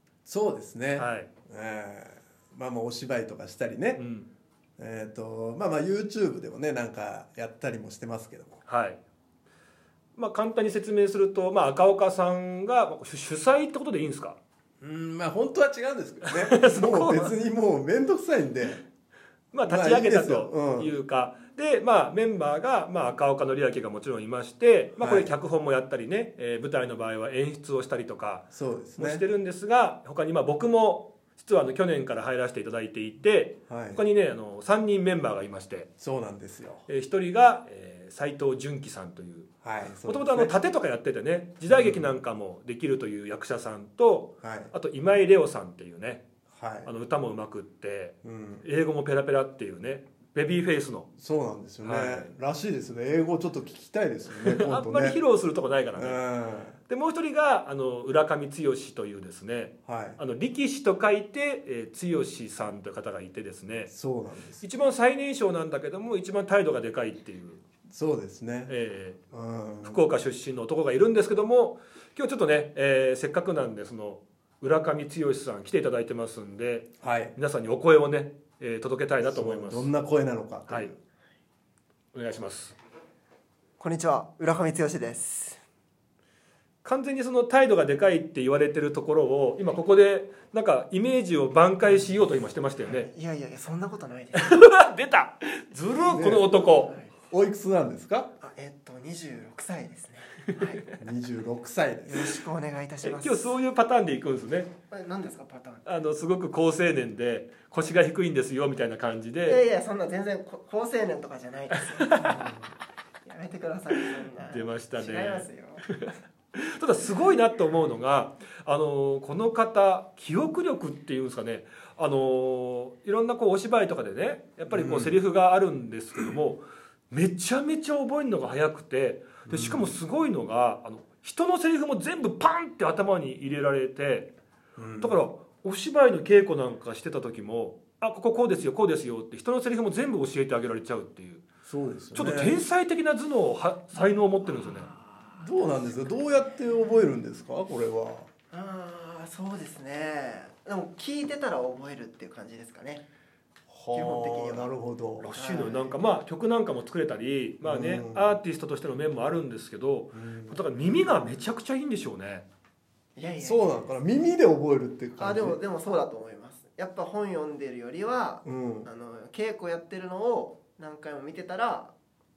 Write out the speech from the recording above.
そうですね、はいえーまあまあお芝居とかしたりね、うんえっ、とまあまあ YouTube でもねなんかやったりもしてますけどもはいまあ、簡単に説明すると、まあ、赤岡さんがまあ主主催ってことでいいんですかうんまあ本当は違うんですけどね もう別にもう面倒くさい んでまあ、まあ立ち上げたいいですようとんいうか、でまあ、メンバーが、まあ、赤岡典明がもちろんいまして、まあ、これはい脚本もやったりね、えー舞台の場合は演出をしたりとかそうですもねしてるんですが、他にまあ僕も実はあの去年から入らせていただいていてはい他にねあの3人メンバーがいまして、そうなんですよえ1人が、え斎藤純喜さんというはいもとともと盾とかやっててね時代劇なんかもできるという役者さんと、はいあと今井レオさんっていうねはいあの歌もうまくってうん英語もペラペラっていうねベビーフェイスの。そうなんですよね、はいらしいですね英語ちょっと聞きたいですよね あ今ん度まりね披露するとこないからうね、んでもう一人があの浦上剛というですねはいあの力士と書いて、えー剛さんという方がいてですねそうなんです一番最年少なんだけども一番態度がでかいっていう、そうですね、えうんー、福岡出身の男がいるんですけども今日ちょっとね、えーせっかくなんでその浦上剛さん来ていただいてますんではい皆さんにお声をね、えー届けたいなと思いますどんな声なのかと、はいいうお願いしますこんにちは浦上剛です完全にその態度がでかいって言われてるところを今ここでなんかイメージを挽回しようと今してましたよねいやいやいやそんなことないです 出たずるこの男おいくつなんですかあえっと26歳ですね、はい、よ26歳ですろしくお願いいたしえます今日そういうパターンでいくんですねこれ何ですかパターンあのすごく好青年で腰が低いんですよみたいな感じいやいでやそんな全然こ高青年とかじ ゃないですよやめてくださいそんな出ましたね違いますよただすごいなと思うのがあのこの方記憶力っていうんですかねあのいろんなこうお芝居とかでねやっぱりこうセリフがあるんですけども、めちゃめちゃ覚えるのが早くてでしかもすごいのがあの人のセリフも全部パンって頭に入れられてだからお芝居の稽古なんかしてた時も「あこここうですよこうですよ」って人のセリフも全部教えてあげられちゃうっていうそうですちょっと天才的な頭脳をは才能を持ってるんですよね。どうなんですかどうやって覚えるんですかこれはああそうですねでも聞いてたら覚えるっていう感じですかね基本的にはなるほどらしいのよはいなんかまあ曲なんかも作れたりまあねうんアーティストとしての面もあるんですけどだから耳がめちゃくちゃいいんでしょうねいやいやいやそうなのかな耳で覚えるっていう感じあでもでもそうだと思いますやっぱ本読んでるよりはうんあの稽古やってるのを何回も見てたら